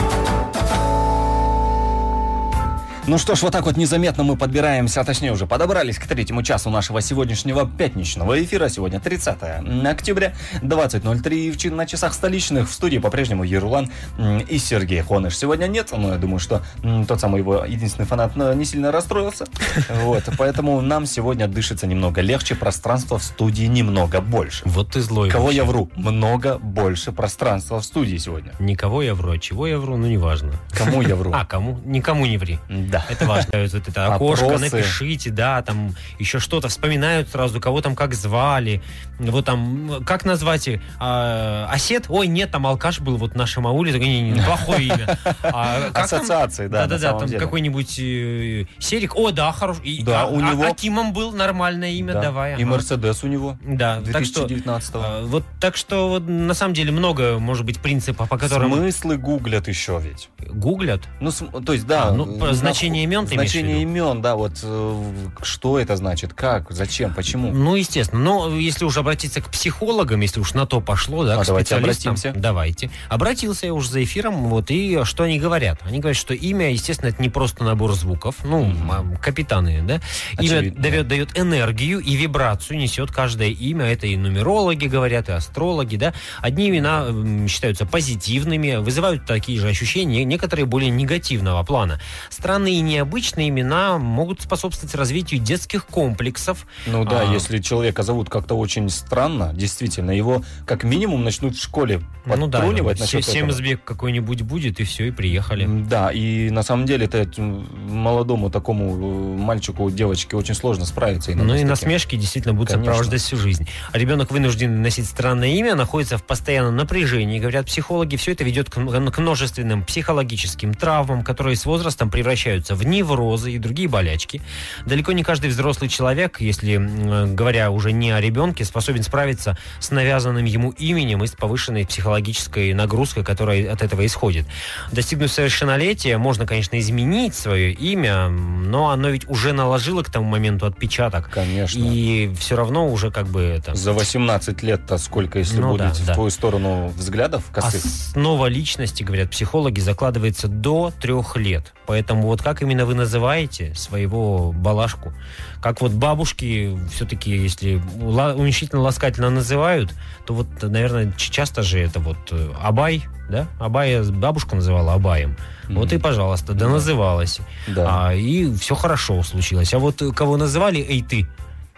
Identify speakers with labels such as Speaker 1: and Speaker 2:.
Speaker 1: Ну что ж, вот так вот незаметно мы подбираемся, а точнее уже подобрались к третьему часу нашего сегодняшнего пятничного эфира. Сегодня 30 октября, 20.03 в чи- на часах столичных. В студии по-прежнему Ерулан м, и Сергей Хоныш. Сегодня нет, но я думаю, что м, тот самый его единственный фанат э, не сильно расстроился. Вот, поэтому нам сегодня дышится немного легче, пространства в студии немного больше.
Speaker 2: Вот ты злой.
Speaker 1: Кого я вру? Много больше пространства в студии сегодня.
Speaker 2: Никого я вру, а чего я вру, ну неважно.
Speaker 1: Кому я вру?
Speaker 2: А, кому? Никому не ври.
Speaker 1: Да.
Speaker 2: Это важно. Вот это окошко,
Speaker 1: Опросы.
Speaker 2: напишите, да, там еще что-то. Вспоминают сразу, кого там как звали. Вот там, м, как назвать? э, а, осет? Ой, нет, там алкаш был вот в нашем ауле. Такой, не, не, плохое имя. А, как там?
Speaker 1: Ассоциации, да, на
Speaker 2: Да-да-да,
Speaker 1: самом
Speaker 2: там
Speaker 1: деле.
Speaker 2: какой-нибудь э, Серик. О, да, хорош. И-
Speaker 1: Да,
Speaker 2: а-
Speaker 1: у
Speaker 2: а-
Speaker 1: него-
Speaker 2: Акимом был нормальное имя,
Speaker 1: Да.
Speaker 2: давай.
Speaker 1: И
Speaker 2: ага.
Speaker 1: Мерседес у него.
Speaker 2: Да, так что...
Speaker 1: 2019
Speaker 2: а, Вот так что вот, на самом деле много, может быть, принципов, по которым
Speaker 1: Смыслы гуглят еще ведь.
Speaker 2: гуглят.
Speaker 1: Ну, см- то есть, да. э,
Speaker 2: А, ну, про
Speaker 1: нах-
Speaker 2: значение имен ты имеешь в
Speaker 1: Значение
Speaker 2: виду?
Speaker 1: имен, да, вот э, что это значит, как, зачем, почему.
Speaker 2: Ну, естественно. Но если уж обратиться к психологам, если уж на то пошло, да,
Speaker 1: А
Speaker 2: к
Speaker 1: давайте
Speaker 2: специалистам.
Speaker 1: обратимся.
Speaker 2: Давайте. Обратился я уже за эфиром, вот, и что они говорят? Они говорят, что имя, естественно, это не просто набор звуков, ну, м, капитаны, да? Имя
Speaker 1: Очевидно.
Speaker 2: дает, дает энергию и вибрацию несет каждое имя. Это и нумерологи говорят, и астрологи, да? Одни имена м, считаются позитивными, вызывают такие же ощущения, некоторые более негативного плана. Странные и необычные имена могут способствовать развитию детских комплексов,
Speaker 1: Ну да,
Speaker 2: А.
Speaker 1: если человека зовут как-то очень странно, действительно, его как минимум начнут в школе
Speaker 2: Ну да,
Speaker 1: подтрунивать
Speaker 2: да,
Speaker 1: насчет
Speaker 2: се-
Speaker 1: этого.
Speaker 2: Семзбек какой-нибудь будет, и все, и приехали.
Speaker 1: М, Да, и на самом деле это м, молодому такому э, мальчику, девочке очень сложно справиться. иногда
Speaker 2: Ну и
Speaker 1: с таким.
Speaker 2: насмешки действительно будут
Speaker 1: Конечно.
Speaker 2: сопровождать всю жизнь. А ребенок вынужден носить странное имя, находится в постоянном напряжении, говорят психологи. Все это ведет к м- к множественным психологическим травмам, которые с возрастом превращаются в неврозы и другие болячки. Далеко не каждый взрослый человек, если м, говоря уже не о ребенке, способен справиться с навязанным ему именем и с повышенной психологической нагрузкой, которая от этого исходит. Достигнув совершеннолетия, можно, конечно, изменить свое имя, м, но оно ведь уже наложило к тому моменту отпечаток.
Speaker 1: Конечно.
Speaker 2: И все равно уже как бы это...
Speaker 1: За 18 лет-то сколько, если
Speaker 2: Ну да,
Speaker 1: будет в
Speaker 2: да. А
Speaker 1: твою сторону взглядов косых?
Speaker 2: Основа личности, говорят психологи, закладывается до трех лет. Поэтому вот как именно вы называете своего балашку? Как вот бабушки все-таки, если ла- уменьшительно-ласкательно называют, то вот, наверное, ч- часто же это вот э, Абай, да? Абая бабушка называла Абаем. Вот и, пожалуйста, да называлась.
Speaker 1: Да.
Speaker 2: А, и все хорошо случилось. А вот э, кого называли, эй ты,